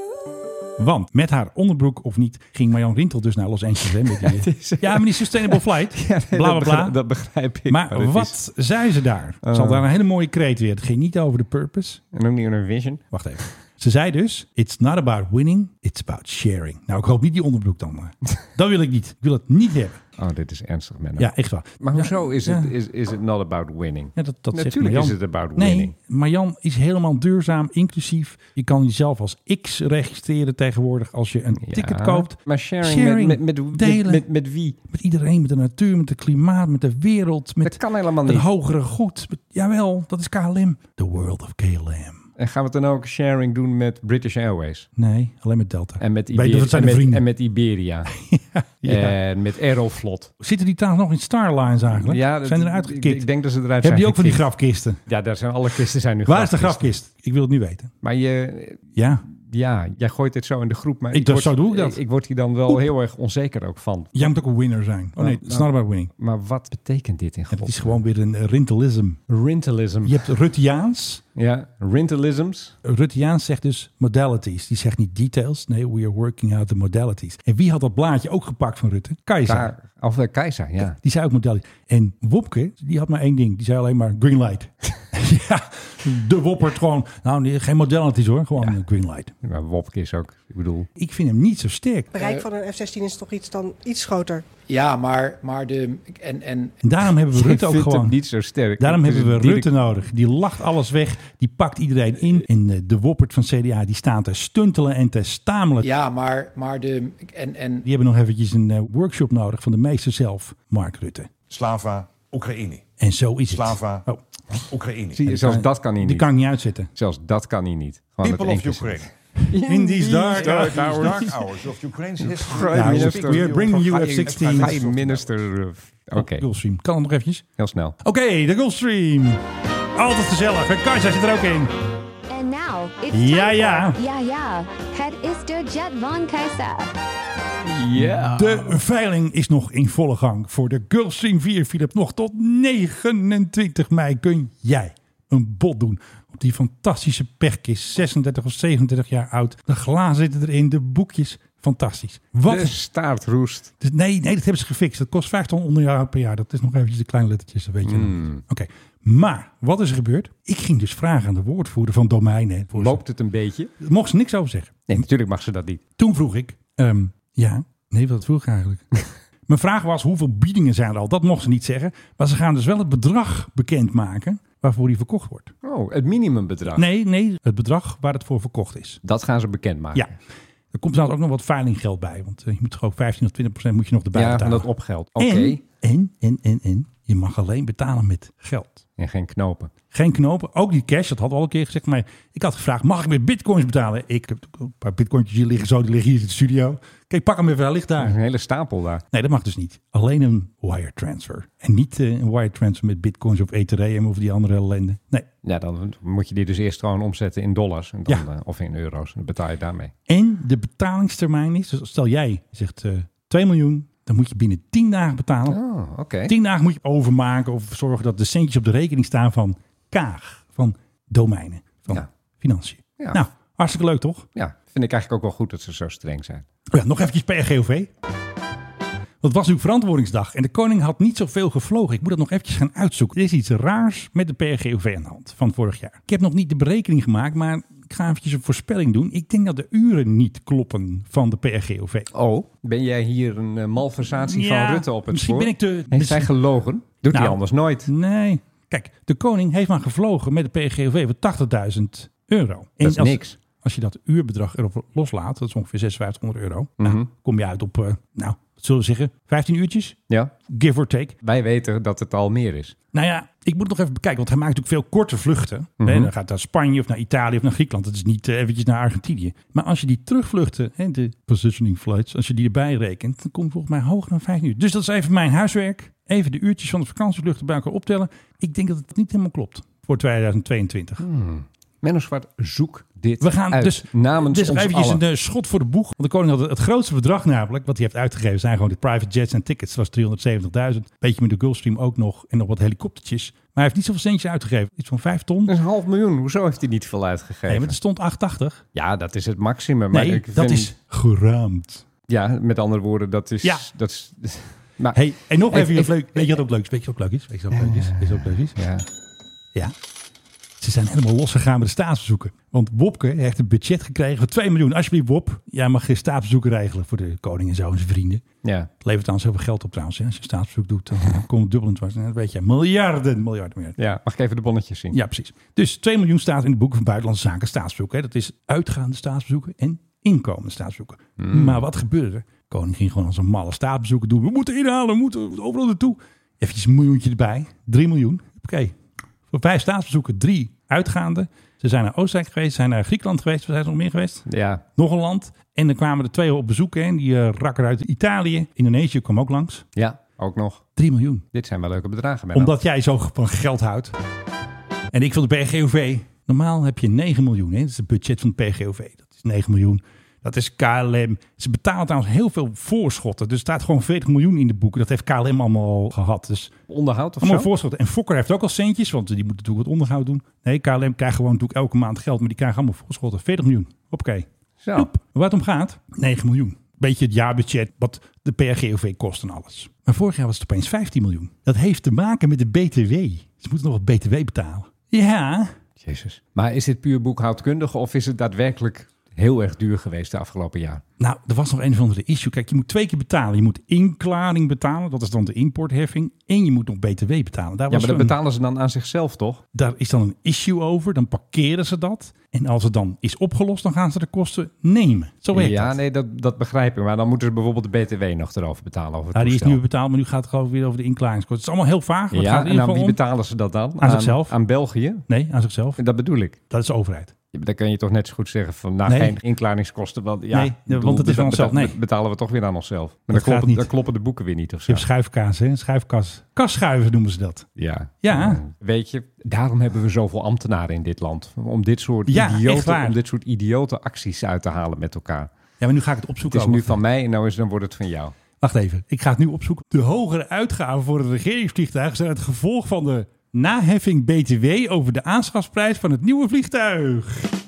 Want met haar onderbroek of niet, ging Marjan Rintel dus naar Los Angeles. Hè, met die, ja, maar die Sustainable Flight. nee, bla bla dat, bla. begrijp, dat begrijp ik. maar het is- Eh. wat zei ze daar? Ze had daar een hele mooie kreet weer. Het ging niet over de purpose. En ook niet een vision. Wacht even. Ze zei dus, it's not about winning, it's about sharing. Nou, ik hoop niet die onderbroek dan maar. Dat wil ik niet. Ik wil het niet hebben. Oh, dit is ernstig, Menno. Ja, echt waar. Maar hoezo is het ja. is, is it not about winning? Ja, dat, dat zegt Natuurlijk Marjan. is het about winning. Nee, Marjan is helemaal duurzaam, inclusief. Je kan jezelf als X registreren tegenwoordig als je een ticket Ja, koopt. Maar sharing, Sharing, met, met, met, delen. Met, met wie? Met iedereen, met de natuur, met het klimaat, met de wereld, met Dat kan helemaal het niet. hogere goed. Met- jawel, dat is KLM. The world of KLM. En gaan we het dan ook sharing doen met British Airways? Nee, alleen met Delta. En met, Weet je, dat Iberia, zijn en met, de vrienden. en Eh, met Iberia. Ja. En met Aeroflot. Zitten die trouwens nog in Starlines eigenlijk? dat- zijn die eruit ik, gekikt? ik denk dat ze eruit Hebben die zijn ook van die gekikt. grafkisten? Ja, daar zijn alle kisten zijn nu Waar is de grafkisten. grafkist? Ik wil het nu weten. Maar je, Ja, ja, jij gooit dit zo in de groep. Maar Ik dacht, zo doe ik dat. Ik, word hier dan wel Oep. heel erg onzeker ook van. jij moet ook een winner zijn. Oh nee, Nou, it's not about winning. Maar wat betekent dit in Ja, dat godsnaam? is gewoon weer een eh, rintelism. Rintelism. Je hebt Ruttiaans. Ja, Rintelisms. Ruttiaans zegt dus modalities. Die zegt niet details. Nee, we are working out the modalities. En wie had dat blaadje ook gepakt van Rutte? Keizer. Daar, of eh, Keizer, ja. Die zei ook modalities. En Wopke, die had maar één ding. Die zei alleen maar green light. ja, de woppert gewoon. Nou, nee, geen modalities hoor. Gewoon een green light. Maar Wopke is ook, ik bedoel... Ik vind hem niet zo sterk. bereik van een F-16 is toch iets dan iets groter. Ja, maar, maar de. En, en En daarom hebben we Ik Rutte ook vind hem gewoon. niet zo sterk. Daarom Het is hebben we een direct- Rutte nodig. Die lacht alles weg. Die pakt iedereen in. En eh, de woppert van CDA die staat te stuntelen en te stamelen. Ja, maar, maar de. En, en Die hebben nog eventjes een eh, workshop nodig van de meester zelf, Mark Rutte. Slava, Oekraïne. En zo is het. Slava, Oh, Oekraïne. Zie je, zelfs dat kan hij die niet. kan ik niet uitzetten. Zelfs dat kan hij niet. Gewoon People het of enkele Ukraine. zin. In these dark Dark hours. hours of Ukraine's history. Nou, Speak we are to bringing you you F-16. Prime Prime Minister. eh, Oké, Gulfstream. Kan het nog eventjes? heel snel. Oké, de Gulfstream. Altijd gezellig. En Kajsa zit er ook in. And now nou, it's Ja, time ja. for Ja Ja. Het is de Jet van Kaiser. Ja. De veiling is nog in volle gang. Voor de Gulfstream 4, Philip, nog tot 29 mei kun jij een bod doen. Op die fantastische pechkist, 36 of 37 jaar oud. De glazen zitten erin, de boekjes. Fantastisch. Wat De staart roest. Dus nee, nee, dat hebben ze gefixt. Dat kost 5 ton onderjaar per jaar. Dat is nog eventjes de kleine lettertjes, dat weet je. Hmm. Oké, maar wat is er gebeurd? Ik ging dus vragen aan de woordvoerder van domeinen. Daar Loopt het een beetje? mocht ze niks over zeggen. Nee, natuurlijk mag ze dat niet. Toen vroeg ik, ehm, ja, nee, wat vroeg ik eigenlijk? Mijn vraag was, hoeveel biedingen zijn er al? Dat mocht ze niet zeggen. Maar ze gaan dus wel het bedrag bekendmaken waarvoor die verkocht wordt. Oh, het minimumbedrag. Nee, nee, het bedrag waar het voor verkocht is. Dat gaan ze bekendmaken. Ja. Er komt trouwens ook nog wat veilingeld bij. Want eh, je moet gewoon 15 of 20 procent moet je nog erbij Ja, van betalen. dat opgeld. Oké. En, en, en, en, je mag alleen betalen met geld. En geen knopen. Geen knopen, ook niet cash, dat had we al een keer gezegd. Maar ik had gevraagd, mag ik met bitcoins betalen? Ik heb ook een paar bitcointjes hier liggen, zo, die liggen hier in de studio. Kijk, pak hem even, hij ligt Een daar. hele stapel daar. Nee, dat mag dus niet. Alleen een wire transfer. En niet eh, een wire transfer met bitcoins of Ethereum of die andere ellende. Nee. Ja, dan moet je die dus eerst gewoon omzetten in dollars. En dan, Ja. eh, of in euro's. Dan betaal je daarmee. En de betalingstermijn is, dus stel jij zegt eh 2 miljoen, dan moet je binnen 10 dagen betalen. Oh, oké. Tien dagen moet je overmaken of zorgen dat de centjes op de rekening staan van Kaag, van domeinen, van Ja. financiën. Nou, hartstikke leuk toch? Oh Ja, vind ik eigenlijk ook wel goed dat ze zo streng zijn. Ja, nog eventjes PRGOV. Dat was natuurlijk verantwoordingsdag en de koning had niet zoveel gevlogen. Ik moet dat nog eventjes gaan uitzoeken. Er is iets raars met de PRGOV aan de hand van vorig jaar. Ik heb nog niet de berekening gemaakt, maar ik ga eventjes een voorspelling doen. Ik denk dat de uren niet kloppen van de PRGOV. Oh, ben jij hier een eh, malversatie Ja, van Rutte op het misschien spoor? ben ik te- Heeft zij misschien- Nou. gelogen? Doet hij anders nooit? Nee. Kijk, de koning heeft maar gevlogen met de PGOV voor 80.000 euro. En is niks. Als je dat uurbedrag erop loslaat, dat is ongeveer 5600 euro. Nou, Mhm. kom je uit op, eh, nou, wat zullen we zeggen, 15 uurtjes? Ja. Give or take. Wij weten dat het al meer is. Nou ja, ik moet nog even bekijken, want hij maakt natuurlijk veel korte vluchten. Mhm. Hè, dan gaat hij naar Spanje of naar Italië of naar Griekenland. Dat is niet eh, eventjes naar Argentinië. Maar als je die terugvluchten, hè, de positioning flights, als je die erbij rekent, dan kom je volgens mij hoger dan 15 uur. Dus dat is even mijn huiswerk. Even de uurtjes van de vakantievluchten bij elkaar optellen. Ik denk dat het niet helemaal klopt voor 2022. Menno Zwart, zoek dit We gaan uit dus namens dus ons eventjes allen. een eh, schot voor de boeg. Want de koning had het grootste bedrag namelijk, wat hij heeft uitgegeven, zijn gewoon de private jets en tickets. Dat was 370.000. Beetje met de Gulfstream ook nog en nog wat helikoptertjes. Maar hij heeft niet zoveel centjes uitgegeven. Iets van vijf ton. Dat is een half miljoen. Hoezo heeft hij niet veel uitgegeven? Nee, maar er stond 880. Ja, dat is het maximum. Maar nee, ik dat vind- is geraamd. Ja, met andere woorden, dat is... Ja. Dat is maar, Hey, en nog Ik- even iets ik- leuk. Weet je wat ook leuk is? Weet je wat ook leuk is? Weet je wat ook leuk is? Weet je wat ook leuk is? Ja. Ja. Ze zijn helemaal losgegaan met de staatsbezoeken. Want Wopke heeft een budget gekregen van 2 miljoen. Alsjeblieft, Wop. Jij mag geen staatsbezoeken regelen voor de koning en zo en zijn vrienden. Ja. Het levert trouwens heel veel geld op trouwens. hè. Als je een staatsbezoek doet, dan komt het dubbelend dwars. En Dat weet je. Miljarden, miljarden, miljarden. ja, mag ik even de bonnetjes zien? Ja, precies. Dus 2 miljoen staat in de boeken van Buitenlandse Zaken staatsbezoeken. hè. Dat is uitgaande staatsbezoeken en inkomende staatsbezoeken. Hmm. Maar wat gebeurde er? De Koning ging gewoon als een malle staatsbezoeken doen. We moeten inhalen, we moeten we moeten overal naartoe. Even een miljoentje erbij. 3 miljoen. Oké. Voor vijf staatsbezoeken, drie uitgaande. Ze zijn naar Oostenrijk geweest, ze zijn naar Griekenland geweest. Waar zijn ze nog meer geweest? Ja. Nog een land. En dan kwamen er twee op bezoek. Hè. Die eh, rakker uit Italië. Indonesië kwam ook langs. Ja, ook nog. 3 miljoen. Dit zijn wel leuke bedragen. Menno. Omdat jij zo van geld houdt. En ik wil de PGOV. Normaal heb je 9 miljoen. Hè? Dat is het budget van de PGOV. Dat is 9 miljoen. Dat is KLM. Ze betalen trouwens heel veel voorschotten. Dus er staat gewoon 40 miljoen in de boeken. Dat heeft KLM allemaal al gehad. Dus Onderhoud of allemaal zo? voorschotten. En Fokker heeft ook al centjes. Want die moeten natuurlijk wat onderhoud doen. Nee, KLM krijgt gewoon natuurlijk elke maand geld. Maar die krijgen allemaal voorschotten. 40 miljoen. Oké. Zo. Waar het om gaat? 9 miljoen. Beetje het jaarbudget wat de PRGOV kost en alles. Maar vorig jaar was het opeens 15 miljoen. Dat heeft te maken met de BTW. Ze moeten nog wat BTW betalen. Ja. Jezus. Maar is dit puur boekhoudkundig of is het daadwerkelijk heel erg duur geweest de afgelopen jaar? Nou, er was nog een of andere issue. Kijk, je moet twee keer betalen. Je moet inklaring betalen. Dat is dan de importheffing. En je moet nog BTW betalen. Daar ja, was maar dat een- betalen ze dan aan zichzelf, toch? Daar is dan een issue over. Dan parkeren ze dat. En als het dan is opgelost, dan gaan ze de kosten nemen. Zo werkt ja, dat. nee, dat, dat begrijp ik. Maar dan moeten ze bijvoorbeeld de BTW nog erover betalen. Over het Nou, die is toestel. nu betaald, maar nu gaat het gewoon weer over de inklaringskosten. Het is allemaal heel vaag. maar het Ja, gaat in en ieder aan geval wie om- betalen ze dat dan? Aan zichzelf. Aan België? Nee, aan zichzelf. Dat bedoel ik. Dat is de overheid. Ja, maar Dan kan je toch net zo goed zeggen van nou, Nee. geen inklaringskosten. Want, ja, Nee, ik want het is beta- aan onszelf. beta- Nee. betalen we toch weer aan onszelf. Maar gaat dan kloppen, niet. dan kloppen de boeken weer niet of Je zo. hebt schuifkaas, hè? Schuifkas. Kasschuiven noemen ze dat. Ja. Ja. Mm. Weet je, daarom hebben we zoveel ambtenaren in dit land. Om dit soort, Ja, echt idioten, waar. om dit soort idiote acties uit te halen met elkaar. Ja, maar nu ga ik het Het opzoeken. is ook. nu van mij en nou is, dan wordt het van jou. Wacht even, ik ga het nu opzoeken. De hogere uitgaven voor het regeringsvliegtuig zijn het gevolg van de naheffing BTW over de aanschafprijs van het nieuwe vliegtuig.